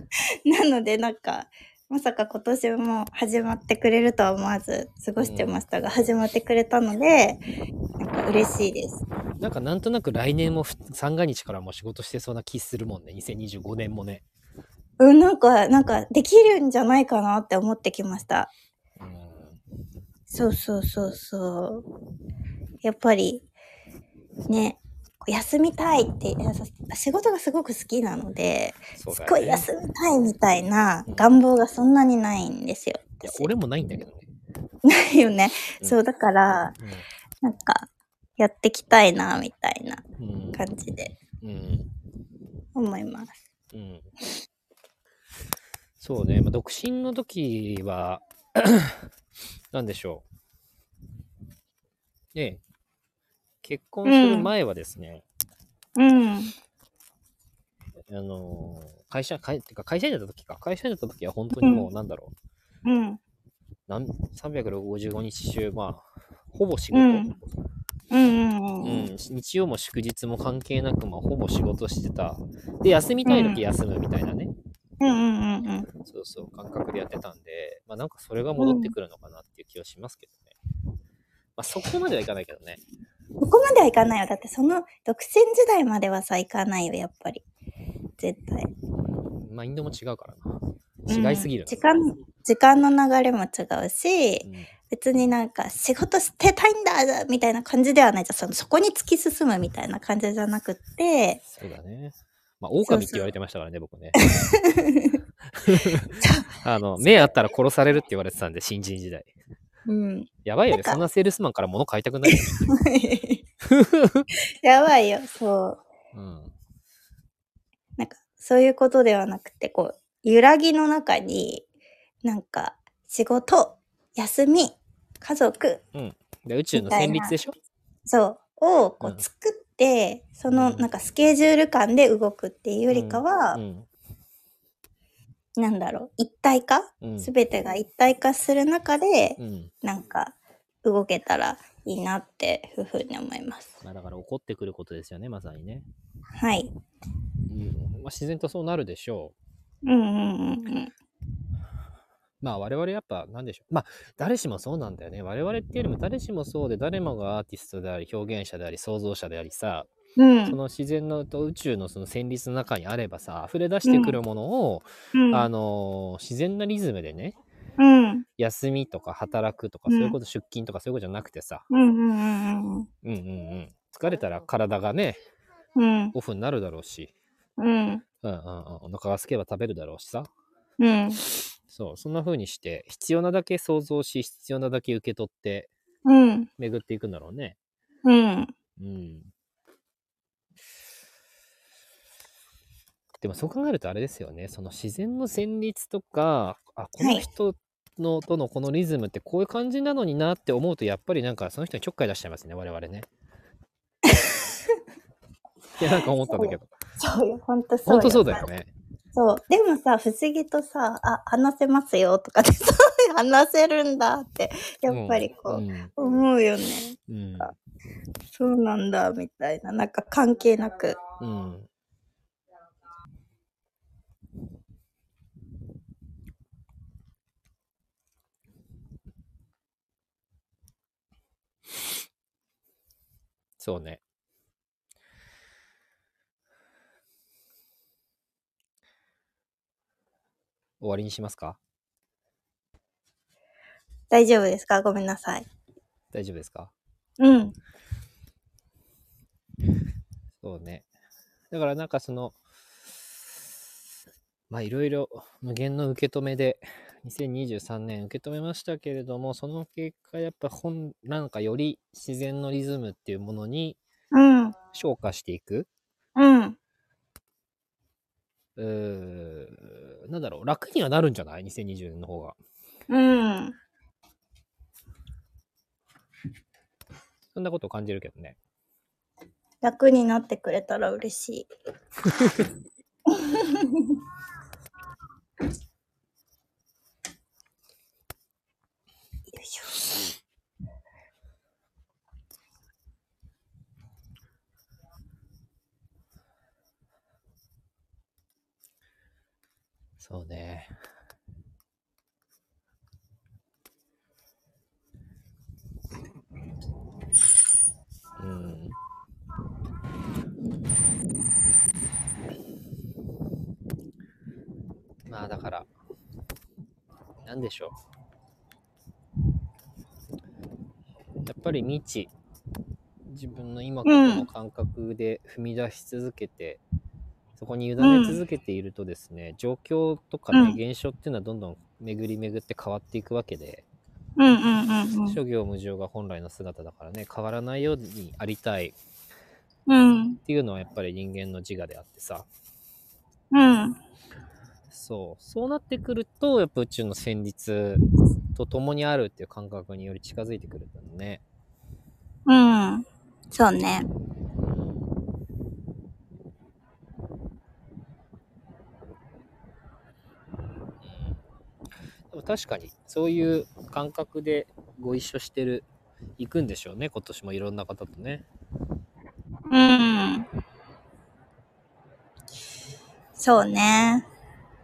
なのでなんか、まさか今年も始まってくれるとは思わず過ごしてましたが、始まってくれたので、なんか嬉しいです。なんかなんとなく来年もふ三が日からも仕事してそうな気するもんね。2025年もね。うん、なんか、なんかできるんじゃないかなって思ってきました。うん。そうそうそうそう。やっぱり、ね、休みたいって、いやさ仕事がすごく好きなので、そうすだっよごいね休みたいみたいな願望がそんなにないんですよ。いや私俺もないんだけどね。ないよね。うんそう、だから、なんか、やってきたいな、みたいなうん。うん感じでうん。思います。うん。そうね。まあ、独身の時は、 なんでしょう。ねえ結婚する前はですね、うん。あのー会社、会、てか会社員だった時か。会社員だった時は本当にもう、なんだろう。うん。なん365日中、まあ、ほぼ仕事。うんうんうんう。うんん、日曜も祝日も関係なく、まあ、ほぼ仕事してた。で、休みたい時休むみたいなね、うんうんうんうん。そうそう、感覚でやってたんで、まあ、なんかそれが戻ってくるのかなっていう気はしますけどね。まあ、そこまではいかないけどね。ここまではいかないよ。だってその独身時代まではさ、いかないよ、やっぱり。絶対。マインドも違うからな。違いすぎるうんな、時間、時間の流れも違うし、うん別になんか仕事してたいんだみたいな感じではないじゃん。そのそこに突き進むみたいな感じじゃなくって、そうだね。まあ、狼って言われてましたからね、僕ね。 あの、目あったら殺されるって言われてたんで、新人時代。うん。やばいよね。なんかそんなセールスマンから物買いたくないよね。 やばいよ、そう。うん。なんか、そういうことではなくて、こう、揺らぎの中に、なんか、仕事、休み、家族、で、宇宙の旋律でしょそう、をこうんう作って、そうの、んなんかスケジュール感で動くっていうよりかは、うん。なんだろう、一体化うんすべてが一体化する中で、うんなんか、動けたらいいなって、ふうふうに思います。まあ、だから怒ってくることですよね、まさにね。はい。うんまあ、自然とそうなるでしょうんうんうんうん。う。まあ我々やっぱ何でしょう。まあ誰しもそうなんだよね。我々っていうよりも誰しもそうで誰もがアーティストであり表現者であり創造者でありさ、うん。その自然のと宇宙のその旋律の中にあればさ、溢れ出してくるものを、うんあのー自然なリズムでね、うん。休みとか働くとかうんそういうこと、出勤とかそういうことじゃなくてさ、うんうんうんううんんうんうん。疲れたら体がね、うん。オフになるだろうし、うん。うんうんうん、お腹が空けば食べるだろうしさ、うん。そう、そんな風にして、必要なだけ想像し、必要なだけ受け取って、うん。巡っていくんだろうね。うん。うん。でもそう考えるとあれですよね。その自然の旋律とか、あ、この人の、とのこのリズムってこういう感じなのになって思うと、やっぱりなんかその人にちょっかい出しちゃいますね、我々 ね。いや、なんか思ったんだけど。そうよ、ほんとそう本よ。当そうだよね。そう。でもさ、不思議とさ、あ、話せますよとかでさ、話せるんだって、やっぱりこうん。う、思うよね。うん。そうなんだ、みたいな。なんか関係なく。うん。そうね。終わりにしますか大丈夫ですかごめんなさい。大丈夫ですかうん。そうね。だからなんかその、まあいろいろ無限の受け止めで、2023年受け止めましたけれども、その結果やっぱ本、なんかより自然のリズムっていうものにうん。昇華していく、うん。うーなんだろう、楽にはなるんじゃない ?2020 年の方が。うん。そんなことを感じるけどね。楽になってくれたら嬉しい。よいしょ。そうね。うん。まあだから、なんでしょう。やっぱり未知自分の今からの感覚で踏み出し続けて、そこに委ね続けているとですね、状況とかね、現象っていうのはどんどん巡り巡って変わっていくわけで、うんうんうん諸行無常が本来の姿だからね、変わらないようにありたいっうん。ていうのはやっぱり人間の自我であってさ、うん。うん。そう、そうなってくると、やっぱ宇宙の旋律と共にあるっていう感覚により近づいてくるんだね。うん。そうね。でも確かにそういう感覚でご一緒してる行くんでしょうね今年もいろんな方とねうん。そうね。